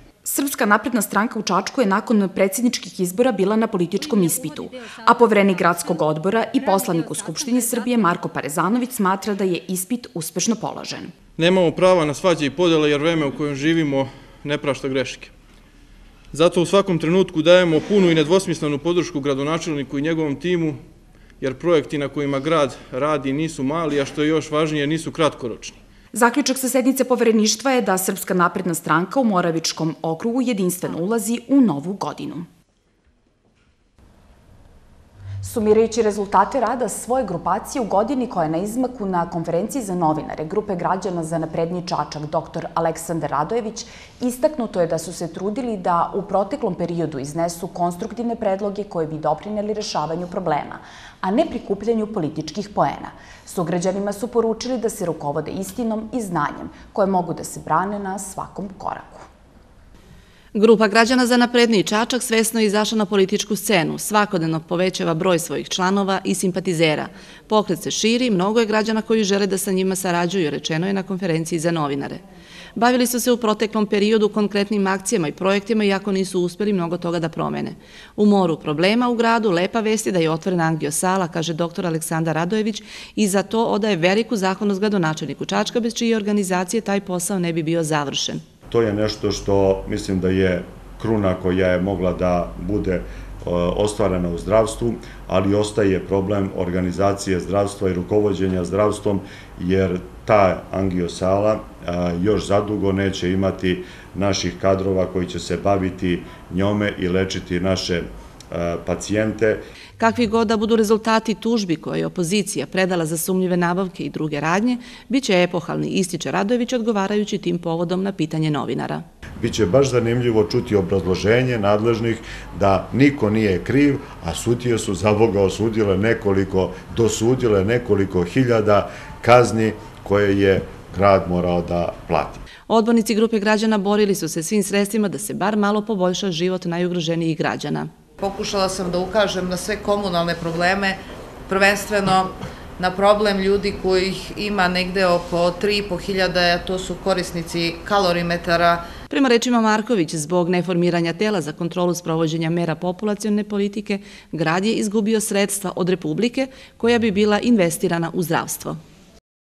Srpska napredna stranka u Čačku je nakon predsjedničkih izbora bila na političkom ispitu, a poverenik gradskog odbora i poslanik u Skupštini Srbije Marko Parezanović smatra da je ispit uspešno položen. Nemamo prava na svađe i podele jer vreme u kojem živimo ne prašta greške. Zato u svakom trenutku dajemo punu i nedvosmislenu podršku gradonačelniku i njegovom timu, jer projekti na kojima grad radi nisu mali, a što je još važnije, nisu kratkoročni. Zaključak sa sednice povereništva je da Srpska napredna stranka u Moravičkom okrugu jedinstveno ulazi u novu godinu. Sumirajući rezultate rada svoje grupacije u godini koja je na izmaku na konferenciji za novinare Grupe građana za naprednji Čačak dr. Aleksandar Radojević, istaknuto je da su se trudili da u proteklom periodu iznesu konstruktivne predloge koje bi doprineli rešavanju problema, a ne prikupljanju političkih poena. Sugrađanima su poručili da se rukovode istinom i znanjem koje mogu da se brane na svakom koraku. Grupa građana za napredniji Čačak svesno izašla na političku scenu, svakodnevno povećava broj svojih članova i simpatizera. Pokret se širi, mnogo je građana koji žele da sa njima sarađuju, rečeno je na konferenciji za novinare. Bavili su se u proteklom periodu konkretnim akcijama i projektima, iako nisu uspeli mnogo toga da promene. U moru problema u gradu lepa vesti da je otvoren Angio Sala, kaže dr. Aleksandar Radojević, i za to odaje veliku zahvalnost gradonačelniku Čačka, bez čije organizacije taj posao ne bi bio završen. To je nešto što mislim da je kruna koja je mogla da bude e, ostvarena u zdravstvu, ali ostaje problem organizacije zdravstva i rukovodđenja zdravstvom, jer ta angiosala još zadugo neće imati naših kadrova koji će se baviti njome i lečiti naše pacijente. Kakvi god da budu rezultati tužbi koje je opozicija predala za sumnjive nabavke i druge radnje, bit će epohalni, ističe Radojević odgovarajući tim povodom na pitanje novinara. Biće baš zanimljivo čuti obrazloženje nadležnih da niko nije kriv, a sutije su za Boga osudile nekoliko, dosudile nekoliko hiljada kazni koje je grad morao da plati. Odbornici grupe građana borili su se svim sredstvima da se bar malo poboljša život najugroženijih građana. Pokušala sam da ukažem na sve komunalne probleme, prvenstveno na problem ljudi kojih ima negde oko 3,5 hiljada, a to su korisnici kalorimetara. Prema rečima Marković, zbog neformiranja tela za kontrolu sprovođenja mera populacione politike, grad je izgubio sredstva od Republike koja bi bila investirana u zdravstvo.